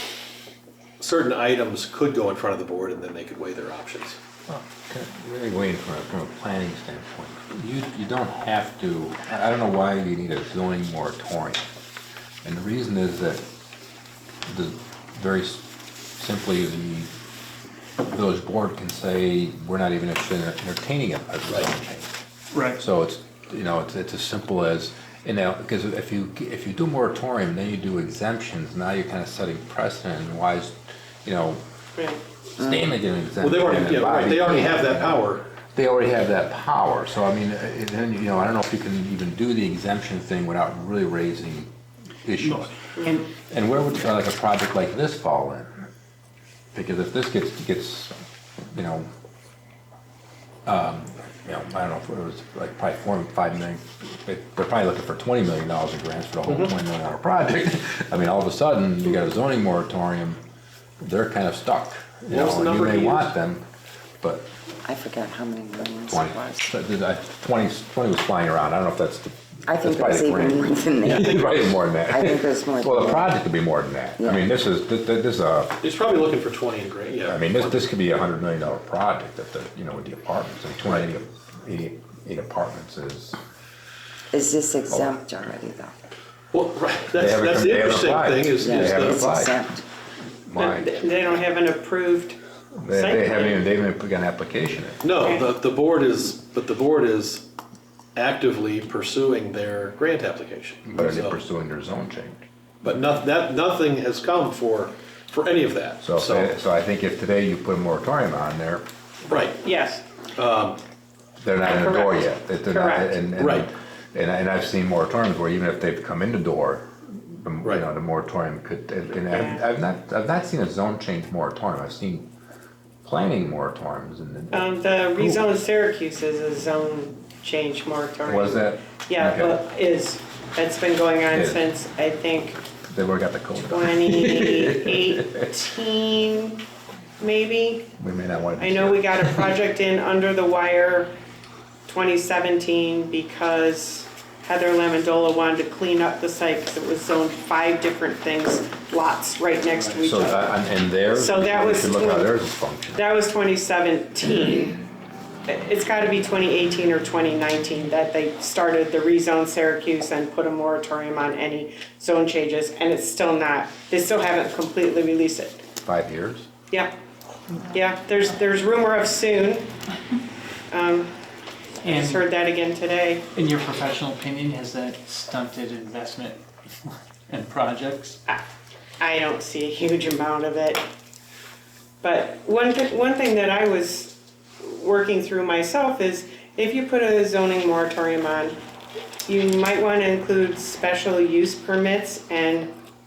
certain items could go in front of the board and then they could weigh their options. Well, Really waiting for, from a planning standpoint, you, you don't have to, I I don't know why you need a zoning moratorium. And the reason is that the, very s- simply, the village board can say, we're not even interested in entertaining a a zoning change. Right. So it's, you know, it's, it's as simple as, you know, because if you, if you do moratorium, then you do exemptions, now you're kind of setting precedent, and why is, you know, Stanley did an exemption. Well, they and already, yeah, right, Bobby they already have Kane, that you know. power. They already have that power, so I mean, uh, it- then, you know, I don't know if you can even do the exemption thing without really raising issues. And And where would, uh, like, a project like this fall in? Because if this gets, gets, you know, um, you know, I don't know, if it was like probably four, five million, they- they're probably looking for twenty million dollars in grants for the Mm-hmm. whole twenty million dollar project. I mean, all of a sudden, you got a zoning moratorium, they're kind of stuck. You What was know, the and number You he may want used? them, but I forget how many millions twenty, it was. so did I- twenty, twenty was flying around, I don't know if that's the. I think it that's was probably the even grant. more than I that. think probably more than that. I think it was more than Well, the that. project could be more than that. I mean, this is, th- th- this is a, He's probably looking for twenty in grant, yeah. I mean, this, this could be a hundred million dollar project at the, you know, with the apartments, I mean, 280 80 80 apartments is. Is this Oh. exempt already though? Well, right, They that's, haven't that's come- they the haven't interesting applied. thing is, is They haven't the- It's applied. exempt. My, They- they they don't have an approved they site haven't even, plan. they haven't even put an application in. no, Okay. the, the board is, but the board is actively pursuing their grant application. But they're So- pursuing their zone change. But no, that, nothing has come for, for any of that, So, so, if they- so I think if today you put a moratorium on there, right. Yes, they're not in the door Correct. yet. They- they're not- Correct. and- and- Right. And, I- and I've seen moratoriums where even if they've come in the door, the- you Right. know, the moratorium could, and and I've, Yeah. I've not, I've not seen a zone change moratorium. I've seen planning moratoriums and. then- um, the rezone of Syracuse is a zone change moratorium. Was that? Yeah, Okay. well, is, that's been going on Is. since, I think, They would've got the code. twenty eighteen, maybe? We may not want to. I know we got a project in under the wire 2017 because Heather Lamondola wanted to clean up the site because it was zoned five different things, lots right next to each So, other. uh, and and theirs. So that we was should Look how twen- theirs is functioning. That was 2017. It's got to be 2018 or 2019 that they started the rezone Syracuse and put a moratorium on any zone changes, and it's still not, they still haven't completely released it. Five years? Yeah, yeah, there's, there's rumor of soon. Just And heard that again today. in your professional opinion, has that stunted investment and projects? I don't see a huge amount of it. But one, thi- one thing that I was working through myself is if you put a zoning moratorium on, you might want to include special use permits and